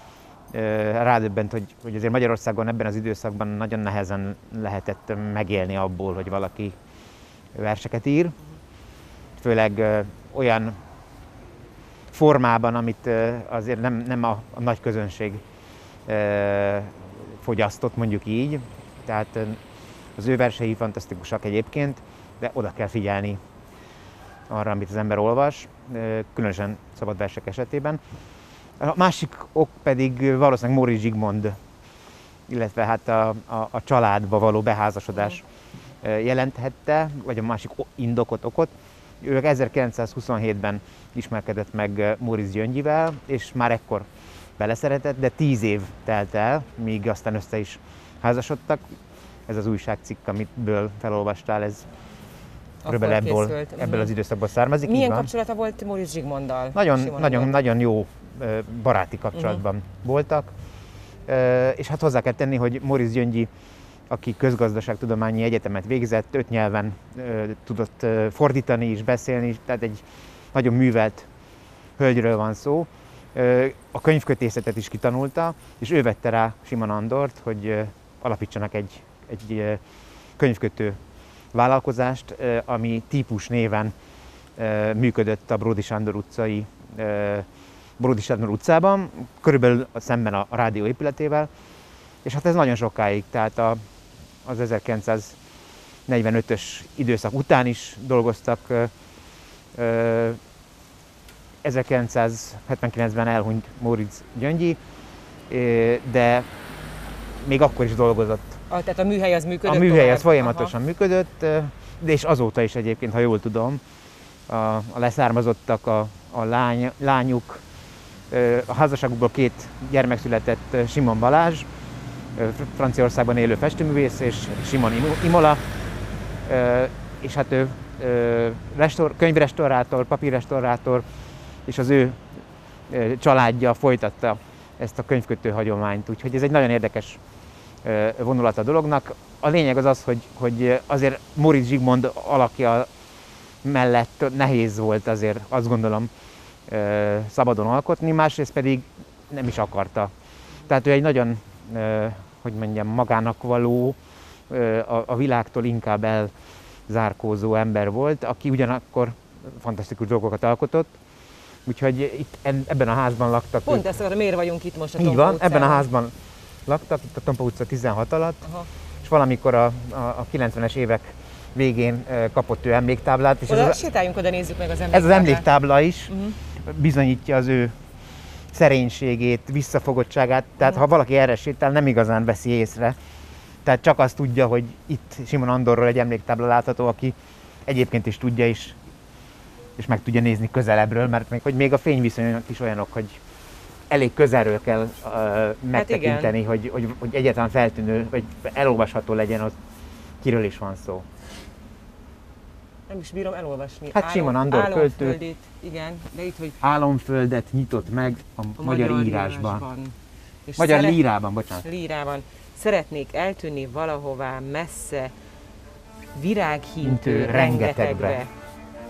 rádöbbent, hogy, hogy azért Magyarországon ebben az időszakban nagyon nehezen lehetett megélni abból, hogy valaki verseket ír, főleg olyan formában, amit azért nem, nem a, a nagy közönség fogyasztott, mondjuk így. Tehát az ő versei fantasztikusak egyébként, de oda kell figyelni arra, amit az ember olvas, különösen szabad versek esetében. A másik ok pedig valószínűleg Móri Zsigmond, illetve hát a, a, a családba való beházasodás jelenthette, vagy a másik indokot, okot. Ő 1927-ben ismerkedett meg Móricz Gyöngyivel, és már ekkor beleszeretett, de tíz év telt el, míg aztán össze is házasodtak. Ez az újságcikk, amitből felolvastál, ez körülbelül ebből, ebből az időszakból származik. Milyen kapcsolata volt Móricz Zsigmonddal? Nagyon, nagyon, nagyon jó baráti kapcsolatban uh-huh. voltak, és hát hozzá kell tenni, hogy Móricz Gyöngyi, aki közgazdaságtudományi egyetemet végzett, öt nyelven tudott fordítani és beszélni, tehát egy nagyon művelt hölgyről van szó. A könyvkötészetet is kitanulta, és ő vette rá Simon Andort, hogy alapítsanak egy, egy könyvkötő vállalkozást, ami típus néven működött a Bródi Sándor utcai Bródi Sándor utcában, körülbelül szemben a rádió épületével, és hát ez nagyon sokáig, tehát a, az 1945-ös időszak után is dolgoztak. 1979-ben elhunyt Móricz Gyöngyi, de még akkor is dolgozott a, tehát a műhely az működött? A műhely az folyamatosan Aha. működött, de és azóta is egyébként, ha jól tudom, a, a leszármazottak, a, a lány, lányuk, a házasságukból két gyermek született Simon Balázs, Franciaországban élő festőművész, és Simon Imola, és hát ő restor, könyvrestaurátor, papírrestaurátor, és az ő családja folytatta ezt a könyvkötő hagyományt, úgyhogy ez egy nagyon érdekes vonulat a dolognak. A lényeg az az, hogy, hogy azért Moritz Zsigmond alakja mellett nehéz volt azért, azt gondolom, szabadon alkotni, másrészt pedig nem is akarta. Tehát ő egy nagyon, hogy mondjam, magának való, a világtól inkább elzárkózó ember volt, aki ugyanakkor fantasztikus dolgokat alkotott, Úgyhogy itt ebben a házban laktak. Pont ezt miért vagyunk itt most a Így van, ebben a házban laktak, itt a Tompa utca 16 alatt, Aha. és valamikor a, a, a 90-es évek végén kapott ő emléktáblát. És oda, ez sétáljunk oda, nézzük meg az emléktáblát. Ez az emléktábla is uh-huh. Bizonyítja az ő szerénységét, visszafogottságát, tehát ha valaki erre sétál, nem igazán veszi észre. Tehát csak azt tudja, hogy itt Simon Andorról egy emléktábla látható, aki egyébként is tudja is, és meg tudja nézni közelebbről, mert még, hogy még a fényviszonyok is olyanok, hogy elég közelről kell uh, megtekinteni, hát hogy, hogy, hogy egyáltalán feltűnő, vagy elolvasható legyen az, kiről is van szó. Nem is bírom elolvasni. Hát Simon Andor költő. Igen, de itt, hogy... Álomföldet nyitott meg a, a magyar, magyar írásban. írásban. És magyar szeret... lírában, bocsánat. Lírában. Szeretnék eltűnni valahová messze, virághintő rengetegbe. rengetegbe